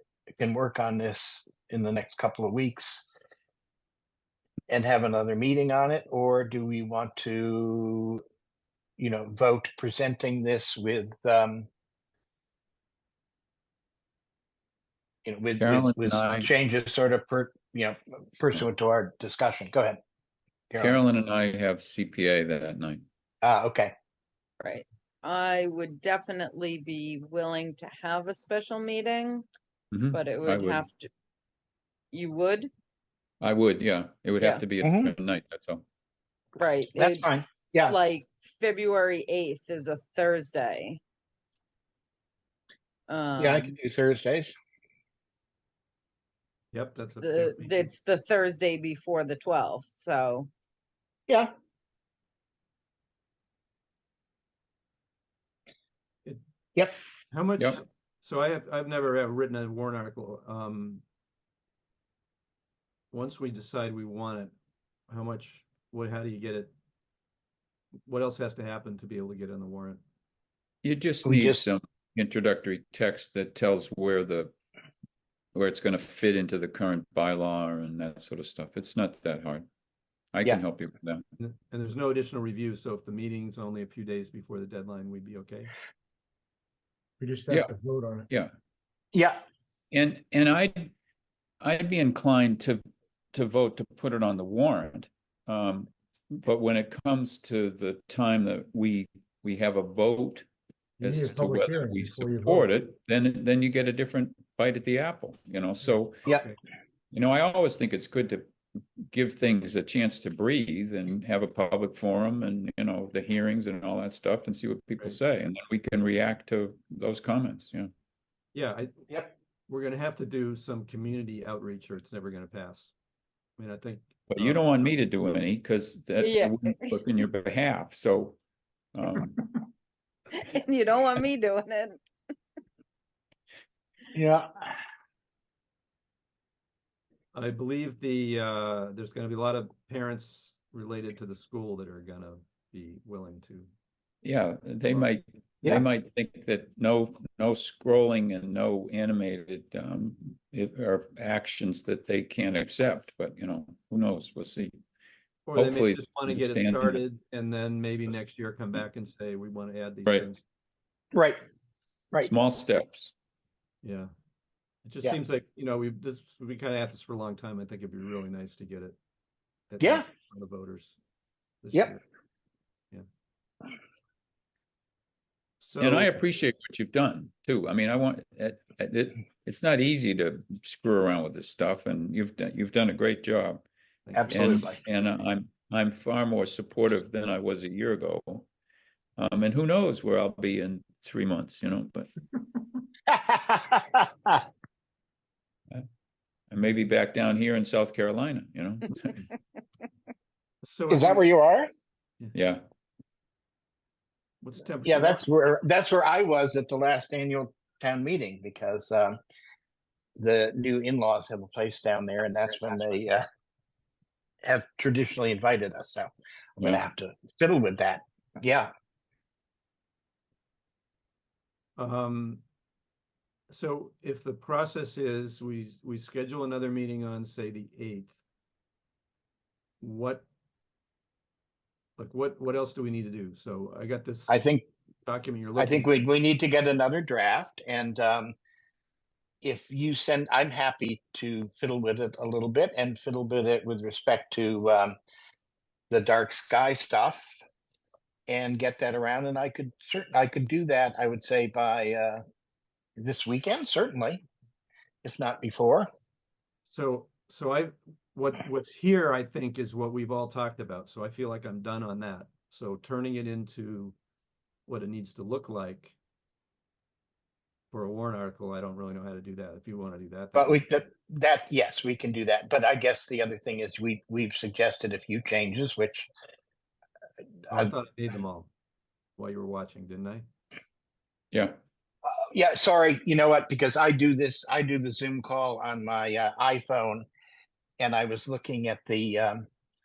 can work on this in the next couple of weeks and have another meeting on it, or do we want to, you know, vote presenting this with, um, you know, with, Carolyn with, with and I- changes sort of per, you know, pursuant to our discussion. Go ahead. Carolyn. Carolyn and I have CPA that night. Ah, okay. Right. I would definitely be willing to have a special meeting, Mm, Mhm. but it would would. have to. You would? I would, yeah, it would Yeah. have to be Mhm. at night, that's all. Right. it That's would- fine. Yeah. Like February eighth is a Thursday. Yeah, I Um, can do Thursdays. Yep, it's that's. a the, big meeting. it's the Thursday before the twelfth, so. Yeah. It- Yep. How much, Yep. so I have, I've never uh, written a warrant article, um. Once we decide we want it, how much, what, how do you get it? What else has to happen to be able to get on the warrant? You just We need just- some introductory text that tells where the, where it's gonna fit into the current bylaw and that sort of stuff. It's not that hard. I Yeah. can help you with that. And and there's no additional review, so if the meeting's only a few days before the deadline, we'd be okay. We just Yeah. have to vote on it. Yeah. And, and I'd, I'd be inclined to, to vote to put it on the warrant. Um, but when it comes to the time that we, we have a vote You need as a to public whether hearing we before you support vote. it, then, then you get a different bite at the apple, you know, so. Yeah. Okay. You know, I always think it's good to give things a chance to breathe and have a public forum and, you know, the hearings and all that stuff and see what people Right. say. And then we can react to those comments, you know. Yeah, I. Yep. We're gonna have to do some community outreach or it's never gonna pass. I mean, I think. But you um, don't want me to do any because that I Yeah. wouldn't work in your behalf, so. um, And you don't want me doing it. Yeah. I believe the, uh, there's gonna be a lot of parents related to the school that are gonna be willing to. Yeah, they might, Yeah. they might think that no, no scrolling and no animated um, it are actions that they can't accept, but you know, who knows? We'll see. Or they Hopefully may just wanna get it understand that. started and then maybe next year come back and say, we wanna add these Right. things. Right. Right. Small steps. Yeah. It just Yeah. seems like, you know, we've, this, we kinda at this for a long time. I think it'd be really nice to get it. at Yeah. least from The voters. this Yep. year. Yeah. And I So- appreciate what you've done too. I mean, I want, it, it, it's not easy to screw around with this stuff and you've done, you've done a great job. Thank you. And, Absolutely. and I'm, I'm far more supportive than I was a year ago. Um, and who knows where I'll be in three months, you know, but I may be back down here in South Carolina, you know? So Is if that we- where you are? Yeah, What's the temperature? Yeah, that's where, that's where I was at the last annual town meeting because, um, the new in-laws have a place down there and that's when they, uh, have traditionally invited us. So I'm going to Yeah. have to fiddle with that. Yeah. Um, so if the process is we, we schedule another meeting on, say, the eighth. What? Like what, what else do we need to do? So I got this I think document you're looking. I think we we need to get another draft and um if you send I'm happy to fiddle with it a little bit and fiddle with it with respect to um the dark sky stuff and get that around and I could certain I could do that I would say by uh this weekend certainly if not before So, so I, what, what's here, I think, is what we've all talked about, so I feel like I'm done on that. So turning it into what it needs to look like for a warrant article, I don't really know how to do that. If you want to do that. but that's- we that, that yes we can do that but I guess the other thing is we we've suggested a few changes which Oh, I- I thought I made them all while you were watching, didn't I? yeah. Uh, yeah sorry you know what because i do this i do the zoom call on my uh, iphone and i was looking at the um